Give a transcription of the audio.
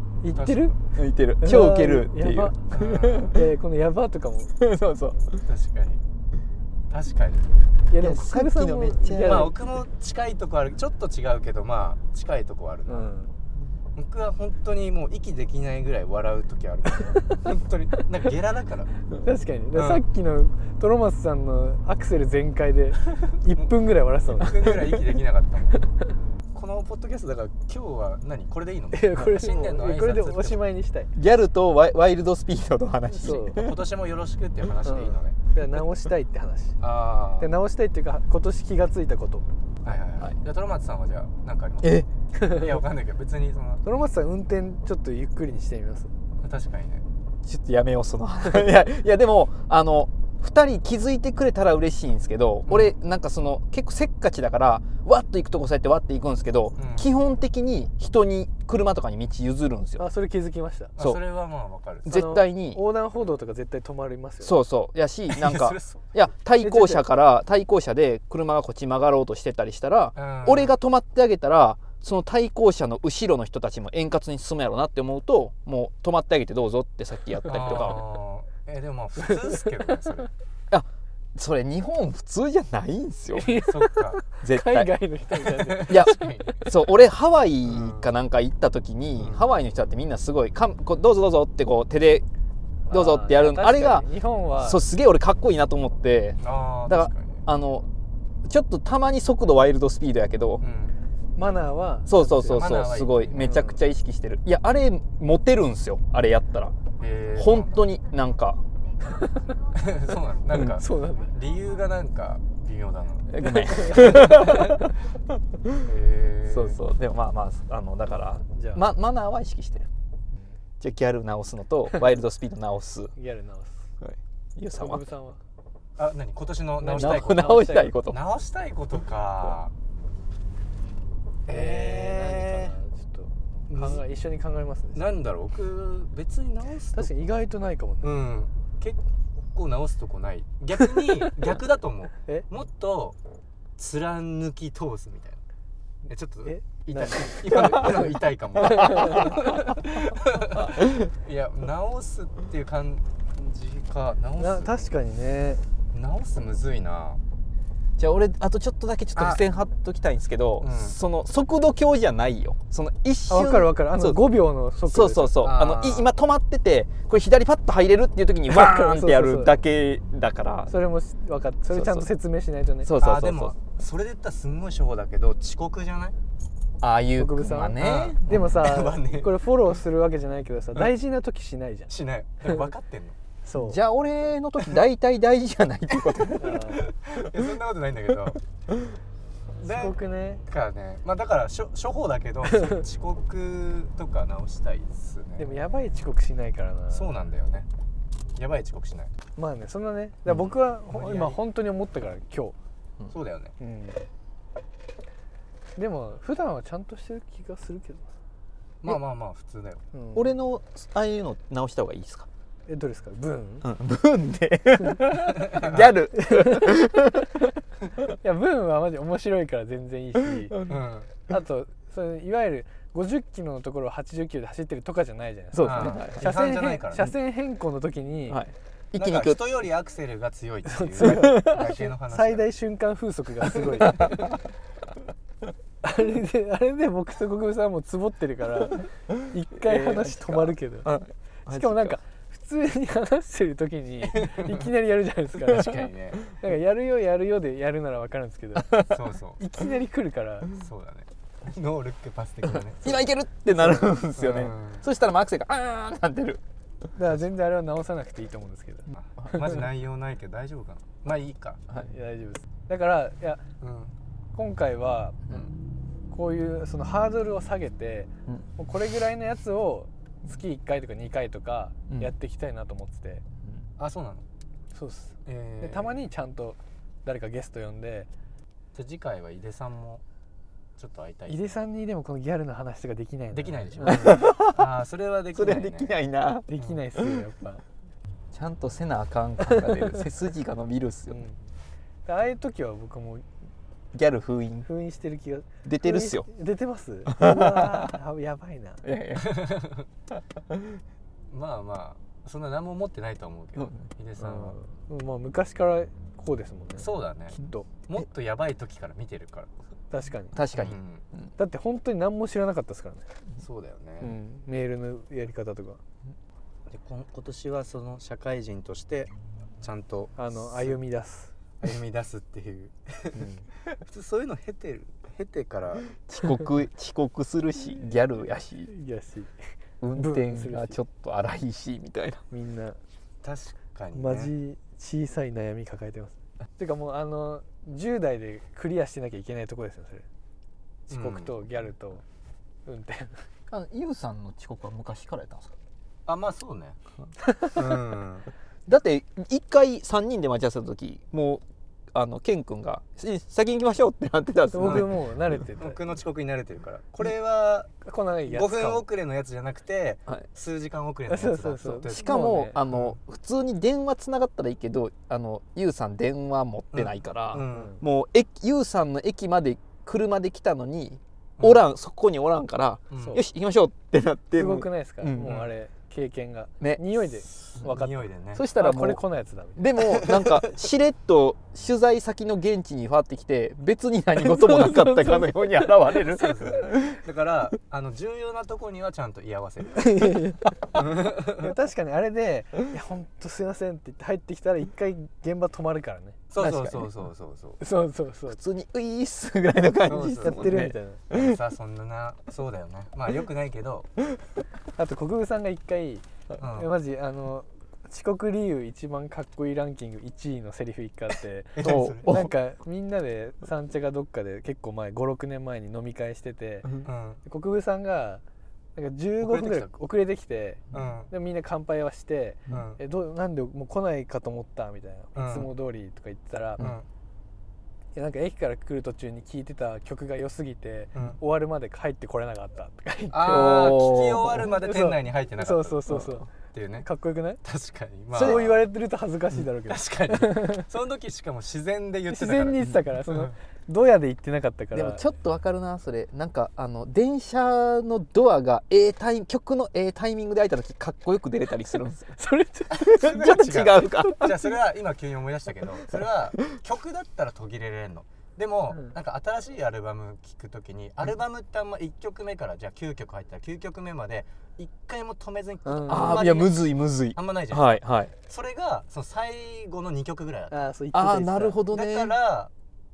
言ってる言ってる超ウケるっていうやば えーこの「やば」とかも そうそう確かに確かにいやでもいや久々さっきのめっちゃいやまあ僕も近いとこあるちょっと違うけどまあ近いとこあるうな、ん僕は本当にもう息できないぐらい笑う時あるから 本当になんかゲラだから確かに、うんさっきのトロマスさんのアクセル全開 で1分ぐ らい笑ってたの1分ぐらい息できなかったもんこのポッドキャストだから今日は何これでいいのいやこれ新年の挨拶ってこれでおしまいにしたいギャルとワイワイルドスピードの話そう 今年もよろしくっていう話でいいのね、だから直したいって話ああで直したいっていうか今年気がついたことはいはいはい、はいじゃあトロマツさんはじゃあ何かありますえいやわかんないけど別にそのトロマスさん運転ちょっとゆっくりにしてみます確かにねちょっとやめようそ のいやいやでもあの2人気づいてくれたら嬉しいんですけど、うん俺なんかその結構せっかちだからわっと行くとこそうやってわって行くんですけど、うん基本的に人に車とかに道譲るんですよあそれ気づきましたあそうそれはまあわかる絶対に横断歩道とか絶対止まりますよねそう そうやしなんそかれそういや対向車から対向車で車がこっち曲がろうとしてたりしたら、うん俺が止まってあげたらその対向車の後ろの人たちも円滑に進むやろうなって思うともう止まってあげてどうぞってさっきやったりとかあーえでもまあ普通っすけどねそれそれ日本普通じゃないん ですよそっか絶対海外の人みたいでいや確かにそう俺ハワイかなんか行った時に、うんハワイの人だってみんなすごいかんこうどうぞどうぞってこう手でどうぞってやるあれが確かに日本はそうすげえ俺かっこいいなと思ってあーだから確かにあのちょっとたまに速度ワイルドスピードやけど、うんマナーはそうそうそうマそナーうはいいすごいうんめちゃくちゃ意識してる、いやあれモテるんすよあれやったらえー本当になんか そうなのなんかそうなんだ理由がなんか微妙だなごめんえー そうそうでもまあまああのだからじゃあ、ま、マナーは意識してるじゃあギャル直すのとワイルドスピード直すギャル直すゆうさん小は籔さんはあ何今年の直直したいこなと直したいこと直したいことかえー何かなちょっと考え一緒に考えますー、ねなんだろう僕別に直すと確かに意外とないかもね、うん結構直すとこない逆 に逆だと思うえもっと貫き通すみたいなえちょっとえ痛い何今の今の痛いかも いや直すっていう感じかな直す確かにね直すむずいなじゃあ俺あとちょっとだけちょっとあ付箋貼っときたいんですけど、うんその速度表じゃないよその一あ瞬分かる分かるあそのう5秒の速度そうそううそうあーあのい今止まっててこれ左パッと入れるっていう時にワーンってやそうそうそるうだけだからそれも分かっそれちゃんと説明しないとねそうそうあそでうそうもそれで言ったらすんごい初歩だけど遅刻じゃないああいう国分さんまあねうんでもさ、まあねこれフォローするわけじゃないけどさ大事な時しないじゃんしないでも分かってんのそうじゃあ俺の時大体大事じゃないっていうことあーいやそんなことないんだけどすごくねだからねまあだから処処方だけど遅刻とか直したいっすねでもやばい遅刻しないからなそうなんだよねやばい遅刻しない、まあねそんなねだから僕は、ほうん今本当に思ったから今うんそうだよね日、うん、でも普段はちゃんとしてる気がするけどまあまあまあ普通だよな、うん俺のああいうの直した方がいいですかえどれですか ブーンうん ブンでギャいルやブーンはマジ面白いから全然いいしうんああとそのいわゆる50キロのところを80キロで走ってるとかじゃないじゃないですそかうであ違すねはい車反線じゃない変からね車線変更の時に、はいな一気んにか行く人よりアクセルが強いっていうだけの話だ最大瞬間風速がすごいあれであれで僕と国分さんはもうつぼってるから一回話止まるけど、しかもなんか普通に話してる時にいきなりやるじゃないですか確かにねなんかやるよやるよでやるならわかるんですけどそうそういきなり来るからそうだねノールックパス的なね今いけるってなるんですよねうんそしたらマークセがあーんなってるだから全然あれは直さなくていいと思うんですけど、あマジ内容ないけど大丈夫かなまあいいかはいいや大丈夫ですだからいやうん今回はうんこういうそのハードルを下げてうんもうこれぐらいのやつを月1回とか2回とかうんやっていきたいなと思ってて、あそうなのそうっすえでーたまにちゃんと誰かゲスト呼んでじゃあ次回は井出さんもちょっと会いたい井出さんにでもこのギャルの話とかできないなできないでしょうんあーそれはできそなれい、ね、できないなできないっすよやっぱ、ちゃんとせなあかん感が出 る背筋が伸びるっすうよん、でああいう時は僕もギャル封印封印してる気が出てるっすよ封印出て ますうわーあやばいないやいやまあまあそんな何も持ってないと思うけど、井出さんは、うんまあ昔からこうですもんねそうだねきっともっとやばい時から見てるから確かに確かにうんだって本当に何も知らなかったですからね、そうだよね、うん、メールのやり方とかでこん今年はその社会人としてちゃんとあの歩み出すみ歩み出すっていう 普通そういうの経てる経てから遅刻遅刻するしギャルやしいやし運転がちょっと荒いしみたいなみんな確かに、ね、マジ小さい悩み抱えてますていうかもうあの10代でクリアしてなきゃいけないとこですよそれ遅刻とギャルと運転、あのゆうさんの遅刻は昔からやったんですかあまあそうねうんだって一回3人で待ち合わせた時もうあのケン君が「え先に行きましょう」ってなってたんですよ僕ねもう慣れてて僕の遅刻に慣れてるからこれはこのや5つか分も遅れのやつじゃなくてはい数時間遅れのやつだそうそうそうしかももうねあの普通に電話つながったらいいけどあのゆうさん電話持ってないから、うんもう駅ゆうさんの駅まで車で来たのに、うんおらんそこにおらんから、うんそうよし行きましょうってなってすごくないですか、うんもうあれ経験が、ね匂いで分かった匂いでねそしたたららもうこれこのやつだみたいでもなんかしれっと取材先の現地にファってきて別に何事もなかったかのよ うに現れるだからあの重要なとこにはちゃんと居合わせるな でも確かにあれで「いやほんとすいません」って言って入ってきたら一回現場止まるからねそうそう確かそにうそうそうそうそうそうそう普通に「ういっす」ぐらいの感じですやもっんねてるみたいな、でもさそんななそうだよねまあよくないけど、あと国分さんが一回、うんえマジあの遅刻理由一番かっこいいランキング1位のセリフ一回あってえ 何それおなんかみんなで三茶がどっかで結構前56年前に飲み会しててうん国分さんがなんか15分ぐらい遅れてきてうんでみんな乾杯はしてう「んえどうなんでもう来ないかと思った」みたいな「うんいつも通り」とか言ってたら、ういんやなんか駅から来る途中に聴いてた曲が良すぎてうん終わるまで帰ってこれなかったとか言ってあーおー聞き終わるまで店内に入ってなかそっうたそうそうっそうていうねかっこよくない、確かにまあそう言われてると恥ずかしいだろうけど、確かにその時しかも自然で言って自たから然に言ってたからそうんのドヤで言ってなかったからでもちょっとわかるなそれなんかあの電車のドアが A タイ曲の A タイミングで開いた時かっこよく出れたりするんです よそれってちょ っと違うかじゃあそれは今急に思い出したけどそれは曲だったら途切れれんのでも、うんなんか新しいアルバム聴くときにアルバムってあんま1曲目からじゃあ9曲入ったら9曲目まで1回も止めずに、うんああいやむずいむずいあんまないじゃん、はいはいそれがその最後の2曲ぐらいだったああそう言ってたあ言っあてたなるほどだねから